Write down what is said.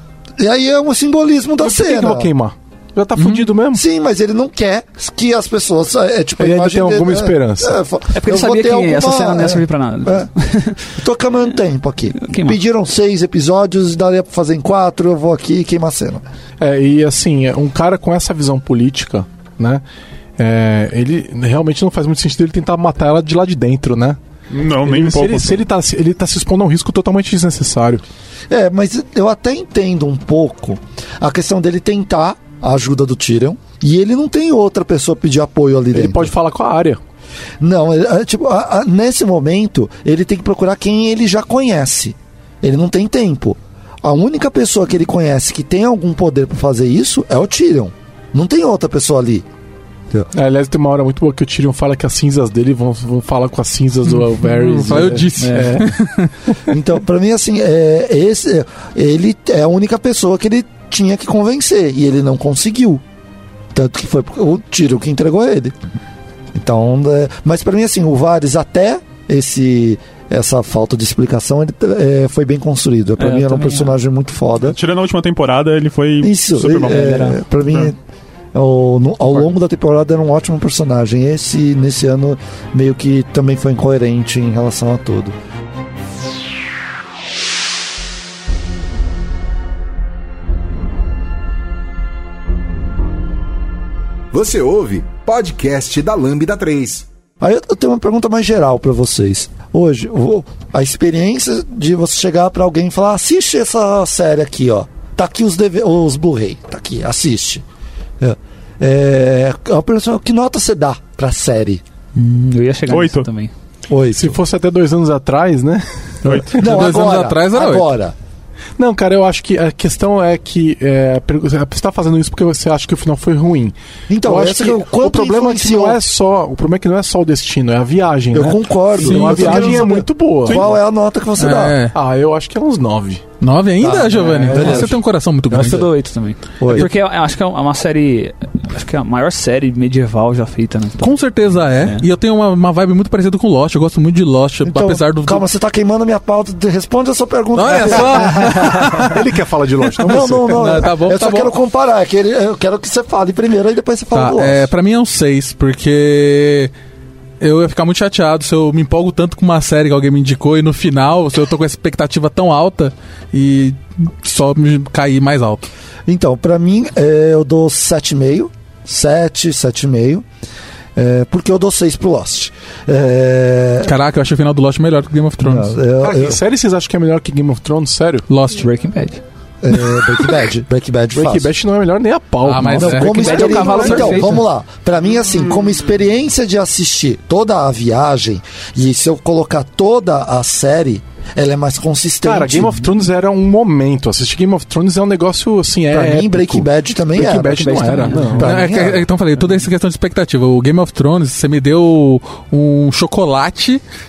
E aí é um simbolismo da Mas por que que eu cena. vou queimar? Já tá fudido mesmo? Sim, mas ele não quer que as pessoas. É, tipo, a Ele ainda imagem tem dele- alguma é, esperança. É, fa- É porque eu ele vou sabia ter que essa alguma- cena não ia é, servir pra nada. é. Tô queimando tempo aqui. Queimar. Pediram seis episódios, daria pra fazer em quatro, eu vou aqui e queimar a cena. É, e assim, é, um cara com essa visão política, né? é, ele realmente não faz muito sentido ele tentar matar ela de lá de dentro, né? Não, nem ele, um se, pouco. ele, se ele tá, se- ele tá se expondo a um risco totalmente desnecessário. É, mas eu até entendo um pouco a questão dele tentar a ajuda do Tyrion. E ele não tem outra pessoa pedir apoio ali Ele dentro. pode falar com a área. Não, ele- é, tipo, a- a- nesse momento, ele tem que procurar quem ele já conhece. Ele não tem tempo. A única pessoa que ele conhece que tem algum poder pra fazer isso é o Tyrion. Não tem outra pessoa ali. É, aliás, tem uma hora muito boa que o Tyrion fala que as cinzas dele vão, vão falar com as cinzas do Hum, Varys. fala, eu É. disse. É. Então, pra mim, assim, é, esse, ele é a única pessoa que ele tinha que convencer. E ele não conseguiu. Tanto que foi o Tyrion que entregou ele. Então, é, mas pra mim, assim, o Varys até esse essa falta de explicação ele é, foi bem construído. Pra É, mim eu era um também personagem muito foda. Tirando a última temporada, ele foi Isso, super bom. é, pra mim, É. ao, no- ao longo da temporada era um ótimo personagem. Esse, nesse ano, meio que também foi incoerente em relação a tudo. Você ouve podcast da Lambda 3. Aí eu tenho uma pergunta mais geral pra vocês. Hoje, o- a experiência de você chegar pra alguém e falar: assiste essa série aqui, ó. Tá aqui os, DV os Blu-ray, tá aqui, assiste. É, é, a pessoa, que nota você dá pra série? Hum, eu ia chegar Oito. nisso também. Oi. Se fosse até dois anos atrás, né? Não, dois anos agora, atrás era oito. agora. Não, cara, eu acho que a questão é que é, a pergu- você está fazendo isso porque você acha que o final foi ruim. Então, eu essa acho que que eu- o quanto problema é que influenciou? não é só o problema é que não é só o destino, é a viagem. Eu né? concordo. Então, a eu tô querendo viagem é saber muito boa. Qual é a nota que você dá? É. Ah, eu acho que é uns nove. Nove ainda, Tá, Giovanni? é, beleza. Você tem um coração muito Eu acho grande. que eu dou oito também. Oito. É porque eu, eu acho que é uma série. Acho que é a maior série medieval já feita, né? Com certeza é. E eu tenho uma, uma vibe muito parecida com Lost. Eu gosto muito de Lost, apesar do. é Calma, você tá queimando a minha pauta. de- Responde a sua pergunta. Olha só! Ele quer falar de longe, não Não, você. não, não. Não, tá bom, eu tá só bom. quero comparar. que ele- Eu quero que você fale primeiro e depois você fala tá, do outro. é, pra mim é um seis, porque. Eu ia ficar muito chateado se eu me empolgo tanto com uma série que alguém me indicou e no final, se eu tô com essa expectativa tão alta e só me cair mais alto. Então, pra mim, é, eu dou 7,5. 7, 7,5. É, porque eu dou 6 pro Lost. É, Caraca, eu achei o final do Lost melhor que Game of Thrones. não, é- eu- Cara, que Ah, eu- série vocês acham que é melhor que Game of Thrones? Sério? Lost. Breaking Bad. é, Breaking Bad. Breaking Bad Breaking fácil. Bad não é um melhor nem a pau. Ah, mas Nossa. Não, é. como Breaking Bad é o experiência, cavalo então, perfeito. vamos lá. Pra mim, assim, Hum. como experiência de assistir toda a viagem, e se eu colocar toda a série, ela é mais consistente. Cara, Game of Thrones era um momento. Assistir Game of Thrones é um negócio assim, é. Pra mim, épico. Breaking Bad também Breaking é, era. Bad não Breaking Bad era, também não. Pra Não, é mim que- era. é que- então eu falei, toda essa questão de expectativa. O Game of Thrones, você me deu um chocolate